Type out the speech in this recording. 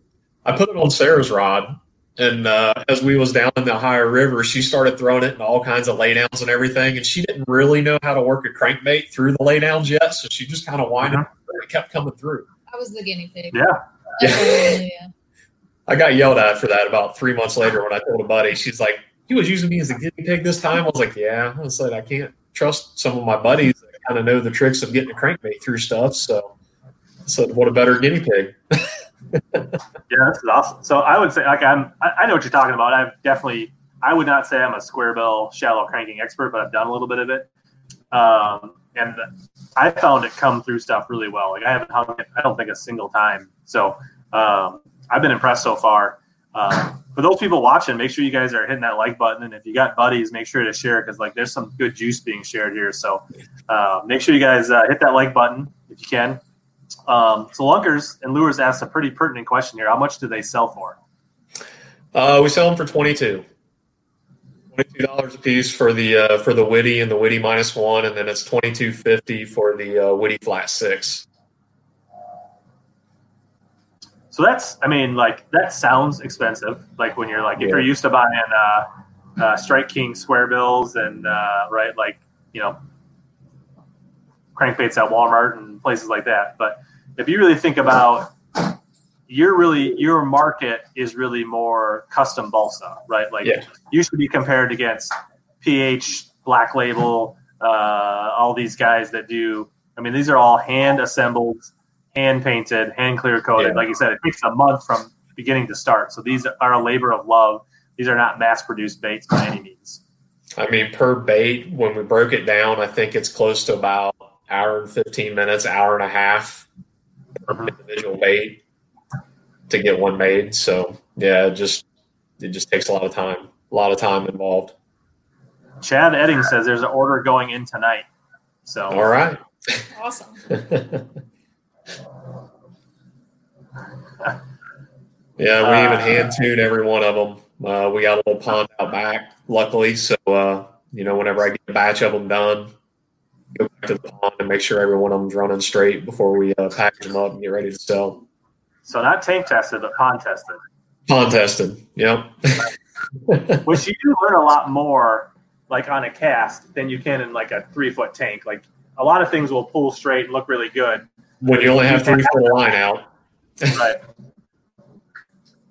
I put it on Sarah's rod, and uh, as we was down in the Ohio River, she started throwing it in all kinds of laydowns and everything, and she didn't really know how to work a crankbait through the laydowns yet, so she just kind of whined and it kept coming through. I was the guinea pig. yeah. Yeah. yeah. I got yelled at for that about three months later when I told a buddy. She's like, "You was using me as a guinea pig this time." I was like, "Yeah." I said, "I can't trust some of my buddies that kind of know the tricks of getting a crankbait through stuff. So, I said, what a better guinea pig? Yeah, this is awesome. So I would say, like, I'm, I I know what you're talking about. I've definitely, I would not say I'm a square bill shallow cranking expert, but I've done a little bit of it. Um, and I found it come through stuff really well. Like I haven't hung it, I don't think a single time. So um, I've been impressed so far. Um, for those people watching, make sure you guys are hitting that like button, and if you got buddies, make sure to share because like there's some good juice being shared here. So uh, make sure you guys uh, hit that like button if you can. Um, so Lunkers and Lures asked a pretty pertinent question here. How much do they sell for? Uh, we sell them for twenty two. Twenty-two dollars a piece for the uh, for the witty and the witty minus one, and then it's twenty-two fifty for the uh, witty flat six. So that's, I mean, like that sounds expensive. Like when you're like, if you're used to buying uh, uh, Strike King square bills and uh, right, like you know, crankbaits at Walmart and places like that. But if you really think about, you're really your market is really more custom balsa, right? Like Yeah. you should be compared against PH, Black Label, uh, all these guys that do. I mean, these are all hand assembled, hand painted, hand clear coated. Yeah. Like you said, it takes a month from beginning to start. So these are a labor of love. These are not mass produced baits by any means. I mean, per bait, when we broke it down, I think it's close to about hour and fifteen minutes, hour and a half per individual made to get one made. So yeah, it just it just takes a lot of time, a lot of time involved. Chad Edding says there's an order going in tonight. So All right. Awesome. Yeah, we even Uh, hand tune every one of them. Uh, we got a little pond out back, luckily. So, uh, you know, whenever I get a batch of them done, go back to the pond and make sure every one of them's running straight before we uh, package them up and get ready to sell. So not tank tested, but pond tested. Pond tested. Yep. Which you do learn a lot more like on a cast than you can in like a three foot tank. Like a lot of things will pull straight and look really good. when you only have three foot line out. Right.